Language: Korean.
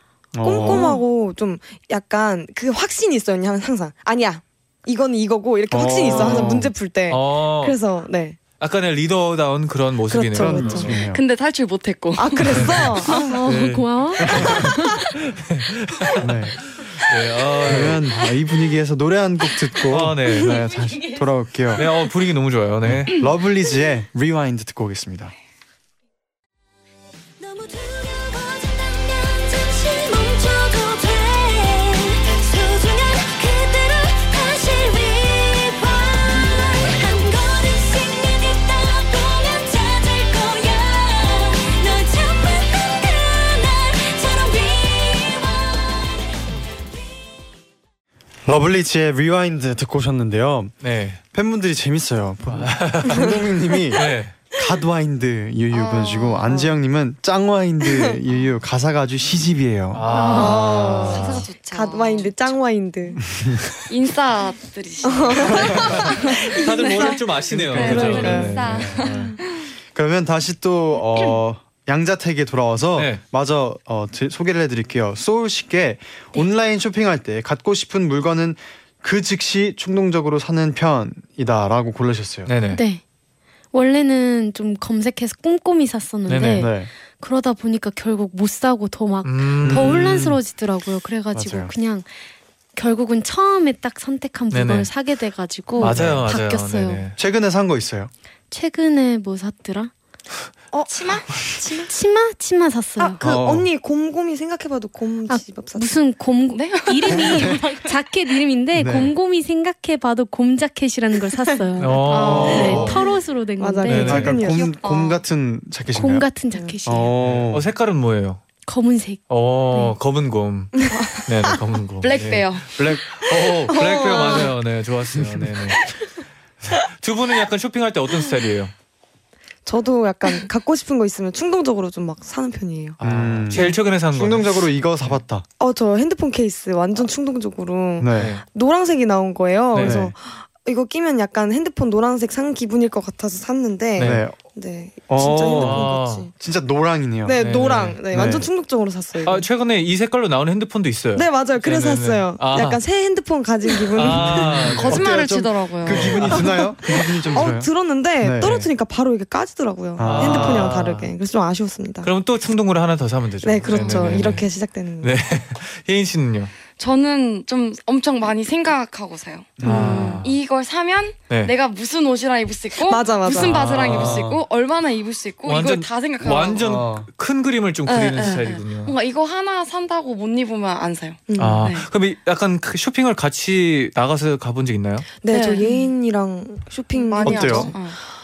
어, 어, 꼼꼼하고 좀 약간 그 확신이 있어요 그냥 항상 아니야 이건 이거고 이렇게 확신이 있어 항상 어. 문제 풀 때 어, 네. 그래서 네 아 약간의 리더다운 그런 모습이네요. 그렇죠, 그런 그렇죠. 모습이네요. 근데 탈출 못했고. 아, 그랬어 어, 네. 고마워. 네. 네, 어, 그러면 아, 이 분위기에서 노래 한 곡 듣고 아, 네. 네, 다시 돌아올게요. 네, 어, 분위기 너무 좋아요. 네. 러블리즈의 리와인드 듣고 오겠습니다. 너무 두려워진다면 잠시 멈춰도 돼 소중한 그대로 다시 rewind 한 걸음씩 내딛다 보면 찾을 거야 널 처음 만난 그날처럼 rewind 러블리즈의 리와인드 듣고 오셨는데요. 네. 팬분들이 재밌어요. 강동민님이 아. 네. 갓와인드 유유 아. 보내주고 안재영님은 짱와인드 유유 가사가 아주 시집이에요. 아. 가사가 좋죠. 갓와인드 짱와인드 인싸들이시죠. 어. 다들 뭐를 좀 아시네요. 그러니까요. 그죠? 그러니까요. 네, 네, 네. 그러면 다시 또 어, 양자택에 돌아와서 네. 마저 어, 드- 소개를 해드릴게요. 소울식게 네. 온라인 쇼핑할 때 갖고 싶은 물건은 그 즉시 충동적으로 사는 편이다라고 고르셨어요. 네네. 네. 원래는 좀 검색해서 꼼꼼히 샀었는데 네네, 네. 그러다 보니까 결국 못 사고 더 막 더 음. 혼란스러워지더라고요. 그래가지고 맞아요. 그냥 결국은 처음에 딱 선택한 네네. 물건을 사게 돼가지고 맞아요, 맞아요. 바뀌었어요. 네네. 최근에 산 거 있어요? 최근에 뭐 샀더라? 어? 치마? 치마? 치마 샀어요. 아 그 어. 언니 곰곰이 생각해봐도 곰 아, 집밥 사 무슨 곰 네? 이름이 자켓 이름인데 네. 곰곰이 생각해봐도 곰 자켓이라는 걸 샀어요. 어. 네, 털옷으로 된 맞아요. 건데 네. 아, 약간 곰, 귀엽다. 곰 같은 자켓인가요? 곰 같은 자켓이에요. 어. 어, 색깔은 뭐예요? 검은색. 어, 검은 곰. 네, 네, 검은 곰. 블랙베어. 네. 블랙. 어, 블랙베어 맞아요. 네, 좋았어요. 네, 네. 두 분은 약간 쇼핑할 때 어떤 스타일이에요? 저도 약간 갖고 싶은 거 있으면 충동적으로 좀 막 사는 편이에요 아, 음. 제일 최근에 산 거. 충동적으로 이거 사봤다. 어 저 핸드폰 케이스 완전 충동적으로 네. 노란색이 나온 거예요 네. 그래서 이거 끼면 약간 핸드폰 노란색 산 기분일 것 같아서 샀는데 네. 네, 진짜 어. 핸드폰 같이 진짜 노랑이네요. 네, 네, 노랑. 네, 네. 완전 충격적으로 샀어요. 이거. 아, 최근에 이 색깔로 나오는 핸드폰도 있어요. 네, 맞아요. 그래서 네네네. 샀어요. 아. 약간 새 핸드폰 가진 기분. 아, 네. 거짓말을 어때요? 좀 치더라고요. 그 기분이 드나요? 그 기분이 좀 어, 들어요. 들었는데 네. 떨어지니까 바로 이게 까지더라고요. 아. 핸드폰이랑 다르게. 그래서 좀 아쉬웠습니다. 그럼 또 충동으로 하나 더 사면 되죠. 네, 그렇죠. 그렇죠. 네네네. 이렇게 시작되는 네. 혜인 씨는요? 저는 좀 엄청 많이 생각하고 사요. 음. 아. 이걸 사면 네. 내가 무슨 옷이랑 입을 수 있고 맞아, 맞아. 무슨 바지랑 아. 입을 수 있고 얼마나 입을 수 있고 완전- 이걸 다 생각하고 완전 어. 큰 그림을 좀 네, 그리는 네, 스타일이군요. 뭔가 이거 하나 산다고 못 입으면 안 사요. 음. 아, 네. 그럼 이- 약간 그 쇼핑을 같이 나가서 가본 적 있나요? 네, 네. 저 예인이랑 쇼핑 많이 어때요? 하죠. 네. 어.